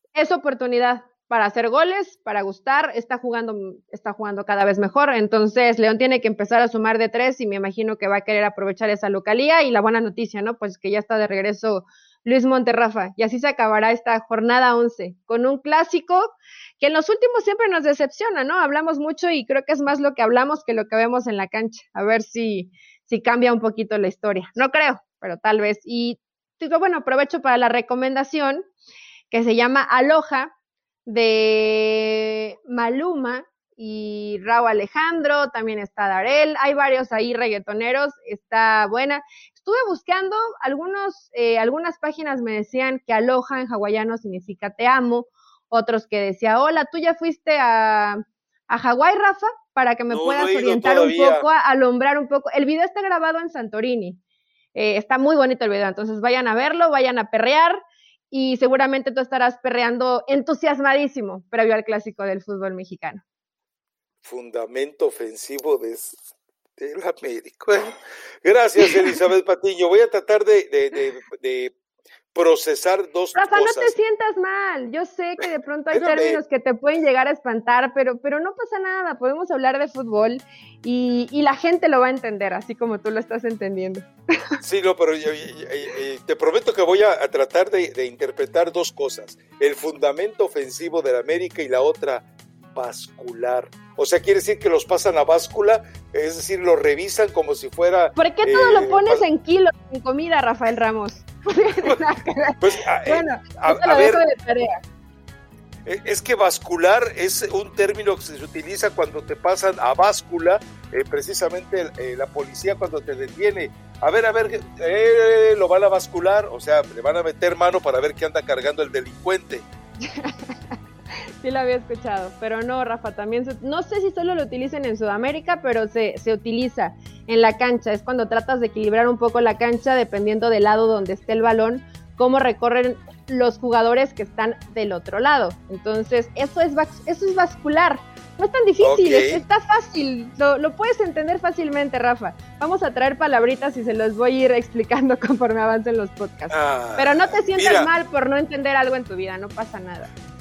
Es oportunidad para hacer goles, para gustar, está jugando, está jugando cada vez mejor. Entonces, León tiene que empezar a sumar de tres y me imagino que va a querer aprovechar esa localía. Y la buena noticia, ¿no? Pues que ya está de regreso Luis Monterrafa. Y así se acabará esta jornada 11 con un clásico que en los últimos siempre nos decepciona, ¿no? Hablamos mucho y creo que es más lo que hablamos que lo que vemos en la cancha. A ver si, si cambia un poquito la historia. No creo, pero tal vez. Y digo, bueno, aprovecho para la recomendación que se llama Aloha de Maluma y Raúl Alejandro, también está Darel, hay varios ahí reggaetoneros, está buena. Estuve buscando, algunos, eh, algunas páginas me decían que aloha en hawaiano significa te amo, otros que decía, hola, tú ya fuiste a, a Hawái, Rafa, para que me puedas orientar un poco, alumbrar un poco. El video está grabado en Santorini, eh, está muy bonito el video, entonces vayan a verlo, vayan a perrear y seguramente tú estarás perreando entusiasmadísimo previo al clásico del fútbol mexicano. Fundamento ofensivo de, del América. Gracias, Elizabeth Patiño. Voy a tratar de, procesar dos Rafa, cosas. no te sientas mal. Yo sé que de pronto hay términos que te pueden llegar a espantar, pero, pero no pasa nada. Podemos hablar de fútbol y, la gente lo va a entender, así como tú lo estás entendiendo. Sí, no, pero te prometo que voy a, tratar de, interpretar dos cosas. El fundamento ofensivo del América y la otra, vascular. O sea, quiere decir que los pasan a báscula, es decir, los revisan como si fuera... ¿Por qué todo lo eh, pones en kilos en comida, Rafael Ramos? pues, ah, eh, bueno, a, ver, de tarea. E, es que vascular es un término que se utiliza cuando te pasan a báscula, eh, precisamente la policía cuando te detiene. A ver, a ver, lo van a bascular, o sea, le van a meter mano para ver qué anda cargando el delincuente. Sí lo había escuchado, pero no, Rafa, también, no sé si solo lo utilicen en Sudamérica, pero se, se utiliza en la cancha. Es cuando tratas de equilibrar un poco la cancha dependiendo del lado donde esté el balón, cómo recorren los jugadores que están del otro lado. Entonces, eso es, eso es vascular. No es tan difícil, está fácil, lo, puedes entender fácilmente, Rafa. Vamos a traer palabritas y se los voy a ir explicando conforme avancen los podcasts. Ah, Pero no te sientas mal por no entender algo en tu vida, no pasa nada.